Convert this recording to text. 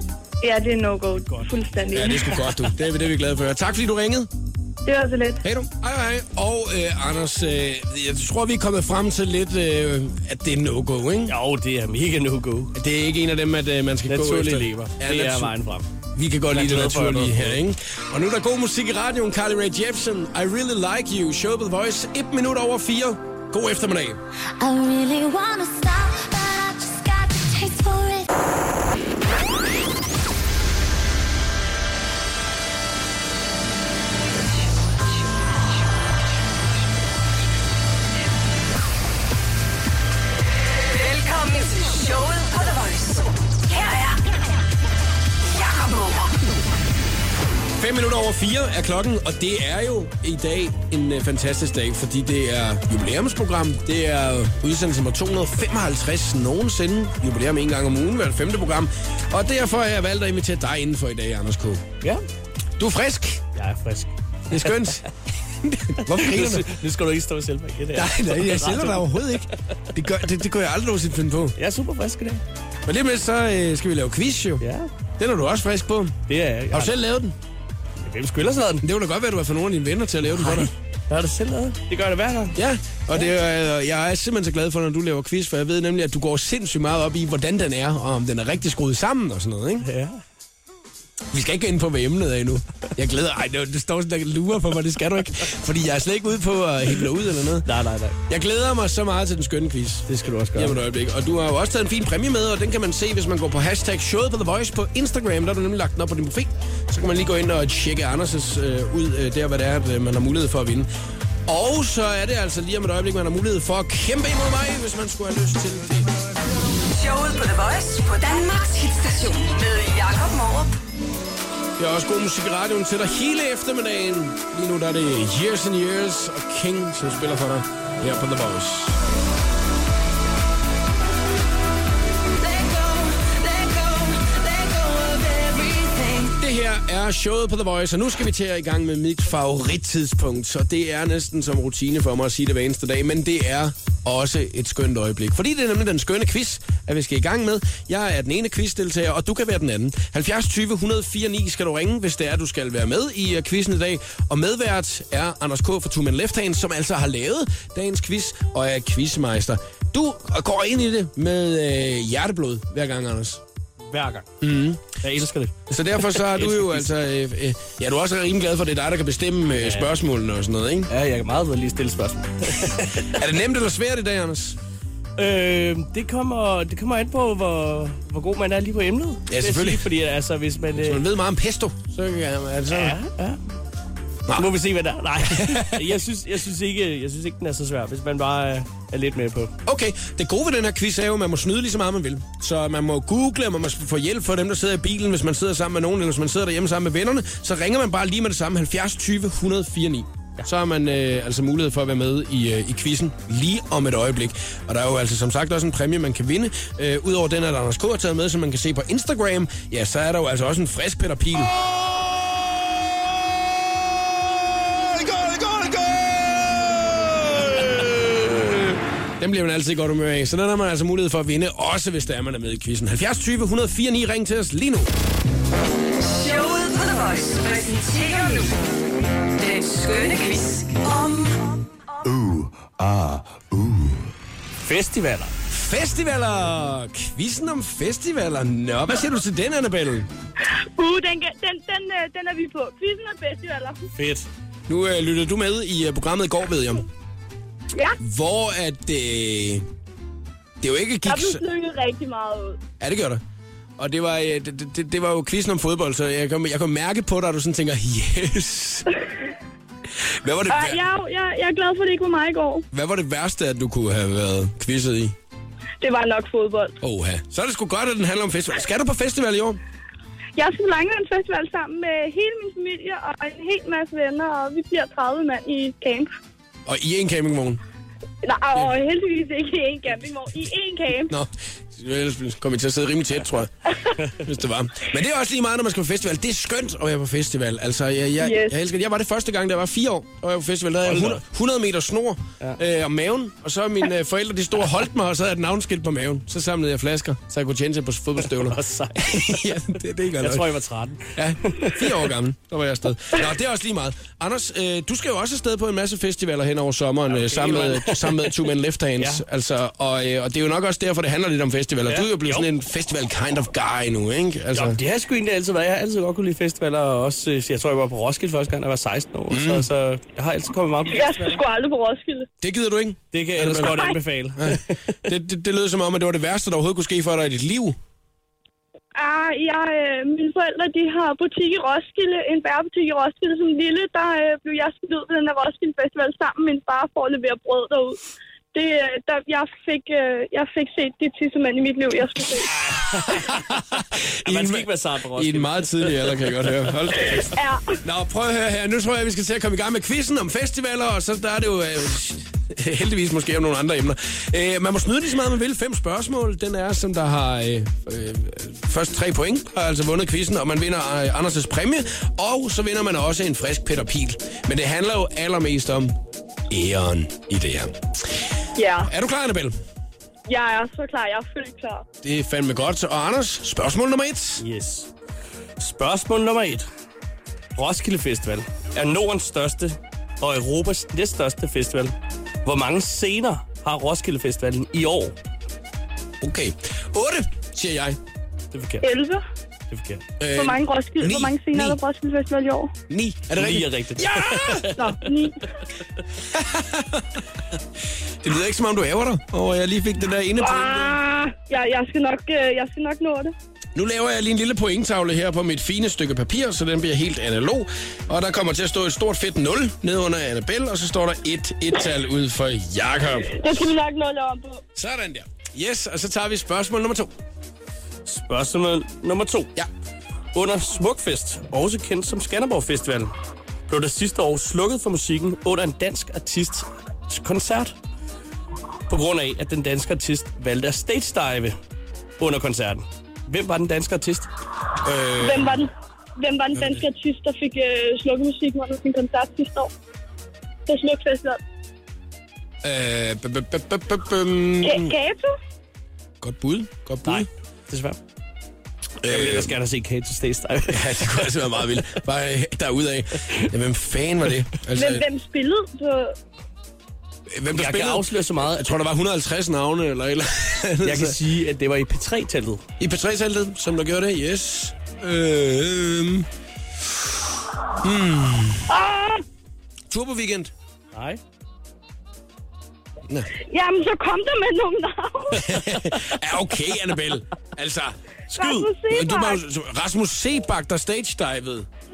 Ja, det er no-go. Fuldstændig. Ja, det er sgu godt, du. Det er, vi- det er vi glade for. Tak fordi du ringede. Det var så lidt. Hej du. Hej, hej. Og øh, Anders, øh, jeg tror, vi er kommet frem til lidt, øh, at det er no-go, ikke? Jo, det er mega no-go. Det er ikke en af dem, at øh, man skal gå efter. lever. Det er vejen frem. Vi kan godt lide det naturlige her, ikke? Og nu er der god musik i radioen. Carly Rae Jepsen, I Really Like You, Show the Voice. Et minut over fire. God eftermiddag. I really wanna stop, 4 er klokken, og det er jo i dag en øh, fantastisk dag, fordi det er jubilæumsprogram. Det er udsendelse nummer 255 nogensinde. Jubilæum en gang om ugen, hver femte program. Og derfor har jeg valgt at invitere dig indenfor i dag, Anders K. Ja, Du er frisk. jeg er frisk. Det er skønt. Hvorfor griner du? Nu skal du ikke stå selv med det her. Nej, nej, jeg sælger dig overhovedet ikke. Det, gør, det, det kunne jeg aldrig nogensinde finde på. Jeg er super frisk i dag. Men lige med så øh, skal vi lave quiz, jo. Ja, Den er du også frisk på. det er jeg. Har du selv lavet den? Hvem skulle ellers have den? Det kunne da godt være, at du har fået nogle af dine venner til at lave den for dig. Jeg har det selv lavet. Det gør det hver gang. Ja, og det er, øh, jeg er simpelthen så glad for, når du laver quiz, for jeg ved nemlig, at du går sindssygt meget op i, hvordan den er, og om den er rigtig skruet sammen og sådan noget, ikke? Ja. Vi skal ikke gå ind på, hvad emnet er endnu. Jeg glæder Ej, det, det står sådan, der lurer på mig, det skal du ikke. Fordi jeg er slet ikke ude på at hælde ud eller noget. Nej, nej, nej. Jeg glæder mig så meget til den skønne quiz. Det skal du også gøre. Jamen et øjeblik. Og du har jo også taget en fin præmie med, og den kan man se, hvis man går på hashtag showet på The Voice på Instagram. Der har du nemlig lagt den op på din profil. Så kan man lige gå ind og tjekke Anders' øh, ud øh, der, hvad det er, at øh, man har mulighed for at vinde. Og så er det altså lige om et øjeblik, man har mulighed for at kæmpe imod mig, hvis man skulle have lyst til det. Showet på The Voice på Danmarks hitstation med Jakob Morup. Jeg har også god musik i radioen til dig hele eftermiddagen. Lige nu der er det Years and Years og King, som spiller for dig her på The Voice. Det her er showet på The Voice, og nu skal vi til at i gang med mit favorittidspunkt. Så det er næsten som rutine for mig at sige det hver eneste dag, men det er også et skønt øjeblik. Fordi det er nemlig den skønne quiz, at vi skal i gang med. Jeg er den ene quizdeltager, og du kan være den anden. 70 20 104 9 skal du ringe, hvis det er, du skal være med i uh, quizzen i dag. Og medvært er Anders K. fra Tumen Men Left Hand, som altså har lavet dagens quiz og er quizmeister. Du går ind i det med øh, hjerteblod hver gang, Anders. Hver gang. Mm. Jeg elsker det. Så derfor så er du jo altså... Øh, øh, ja, du er også rimelig glad for, at det er dig, der kan bestemme øh, spørgsmålene og sådan noget, ikke? Ja, jeg kan meget godt lige stille spørgsmål. Er det nemt eller svært i dag, Anders? øh, det, kommer, det kommer an på, hvor, hvor god man er lige på emnet. jeg selvfølgelig. Sige, fordi altså, hvis man... Hvis Øh, man ved meget om pesto, så kan man altså... ja, ja. Så må vi se, hvad der er. Nej, jeg synes, jeg, synes ikke, jeg synes ikke, den er så svær, hvis man bare er, er lidt med på. Okay, det gode ved den her quiz er jo, at man må snyde lige så meget, man vil. Så man må google, og man må få hjælp fra dem, der sidder i bilen, hvis man sidder sammen med nogen, eller hvis man sidder derhjemme sammen med vennerne. Så ringer man bare lige med det samme 70 20 104 9. Så har man øh, altså mulighed for at være med i, øh, i quizzen lige om et øjeblik. Og der er jo altså som sagt også en præmie, man kan vinde. Øh, Udover den, at Anders K. har taget med, som man kan se på Instagram, ja, så er der jo altså også en frisk Peter Pil. Den bliver man altid godt humør af, så den har man altså mulighed for at vinde, også hvis der er, man er med i quizzen. 70 20 104 9, ring til os lige nu. Showet på The Voice præsenterer nu den skønne quiz om Festivaler. Festivaler! Quizzen om festivaler. Nå, hvad siger du til den, Annabelle? Uh, den, den, den, den, øh, den er vi på. Quizzen og festivaler. Fedt. Nu øh, lyttede du med i øh, programmet i går, ved jeg. Ja, Hvor at... Øh, det jo ikke gik... der blev slynget rigtig meget ud. Ja, det gør der. Og det var, øh, det, det, det var jo quizzen om fodbold, så jeg kan, jeg kan mærke på dig, at du sådan tænker, yes. Hvad var, det, Uh, jeg, jeg, jeg er glad for, at det ikke var mig i går. hvad var det værste, at du kunne have været quizzet i? Det var nok fodbold. Oha. Så er det sgu godt, at den handler om festival. Skal du på festival i år? Jeg skal på Langeland Festival sammen med hele min familie og en hel masse venner, og vi bliver 30 mand i camp. Og i en campingvogn? Nej, og heldigvis ikke i en campingvogn. I én camp. Nå, ellers kommer vi til at sidde rimelig tæt, tror jeg. hvis det var. Men det er også lige meget, når man skal på festival. Det er skønt at være på festival. Altså, jeg, jeg, Yes. jeg elsker det. Jeg var det første gang, da jeg var fire år, og jeg var på festival. Der havde jeg 100, 100 meter snor ja. øh, om maven, og så mine øh, forældre, de stod og holdt mig, og så havde jeg et navnskilt på maven. Så samlede jeg flasker, så jeg kunne tjene til på fodboldstøvler. Ja, det, det er ikke Jeg tror, jeg var 13. Ja, fire år gammel, der var jeg afsted. Nå, det er også lige meget. Anders, øh, du skal jo også afsted på en masse festivaler hen over sommeren, okay, sammen, med, sammen med Two Men Left Hands. Ja. Altså, og, øh, og det er jo nok også derfor, det handler lidt om festivaler. Ja. Ja. Du er jo blevet Jo. sådan en festival kind of guy nu, ikke? Altså, Jo, det har sgu egentlig altid været. Jeg har altid godt kunne lide festivaler, og også, øh, jeg tror, jeg var på Roskilde første gang, da jeg var 16 år. Mm. Så, så jeg har altid kommet meget på Jeg skulle sgu aldrig på Roskilde. det gider du ikke? Det kan jeg ellers godt anbefale. Ja. Det, det, det lød som om, at det var det værste, der overhovedet kunne ske for dig i dit liv. Ah, jeg, øh, mine forældre, de har butik i Roskilde, en bærebutik i Roskilde. Som lille, der øh, blev jeg smidt ud på den der Roskilde Festival sammen med min far for at levere brød derud. Det, øh, der, jeg, fik, øh, jeg fik set de tissemænd i mit liv, jeg skulle se. Ja, man skal ikke være sart på I en meget tidlig alder, kan jeg godt høre. Hold. Ja. Nå, prøv at høre her. Nu tror jeg, vi skal til at komme i gang med quizzen om festivaler, og så der er det jo øh, heldigvis måske om nogle andre emner. Øh, man må snyde lige så meget, man vil. Fem spørgsmål. Den er, som der har øh, øh, først tre point, har altså vundet quizzen, og man vinder øh, Anders' præmie, og så vinder man også en frisk Peter Pil. Men det handler jo allermest om æren i det her. Ja, Er du klar, Annabelle? jeg er så klar. Jeg er fuldt klar. Det er fandme godt. Og Anders, spørgsmål nummer et. Yes. Spørgsmål nummer et. Roskilde Festival er Nordens største og Europas næststørste festival. Hvor mange scener har Roskilde Festivalen i år? Okay. 8, siger jeg. Det er forkert. 11. Det er forkert. Øh, Hvor mange, Roskilde, ni. hvor mange scener er der Ni. på Roskilde Festival i år? 9. Er det rigtigt? er rigtigt. Ja! Nå, 9. Det lyder ikke som om, du ærger dig, og jeg lige fik den der ene point. Ah, jeg, jeg, skal nok, øh, jeg skal nok nå det. Nu laver jeg lige en lille pointtavle her på mit fine stykke papir, så den bliver helt analog. Og der kommer til at stå et stort fedt 0 ned under Annabelle, og så står der et et-tal ud for Jakob. Det skal vi nok nå om på. Sådan der. Yes, og så tager vi spørgsmål nummer to. Spørgsmål nummer to. Ja. Under Smukfest, også kendt som Skanderborg Festival, blev der sidste år slukket for musikken under en dansk artists koncert. På grund af, at den danske artist valgte at stage dive under koncerten. Hvem var den danske artist? Øh, Hvem var den, hvem var den danske artist, der fik øh, slukket musikken under sin koncert sidste år? På Smuk Festival. øh, b- b- b- b- b- Kato? Godt bud. Godt bud. Nej, desværre. Jeg vil ellers gerne set Kate til stage dive. Ja, det kunne altså være meget vildt. Bare øh, derudad. Ja, hvem fanden var det? Altså, Hvem, hvem spillede på... hvem der Jeg kan spillede? afsløre så meget, Jeg tror, der var 150 navne, eller eller andet. jeg kan sige, at det var i P3-teltet. I P3-teltet, som der gjorde det, yes. Øh, Ah, Turbo Weekend. Nej. Jamen, så kom der med nogle navne. Ja, okay, Annabelle. Altså, skyd. Rasmus Seebach. Du jo- Rasmus Sebak, der stage-divede.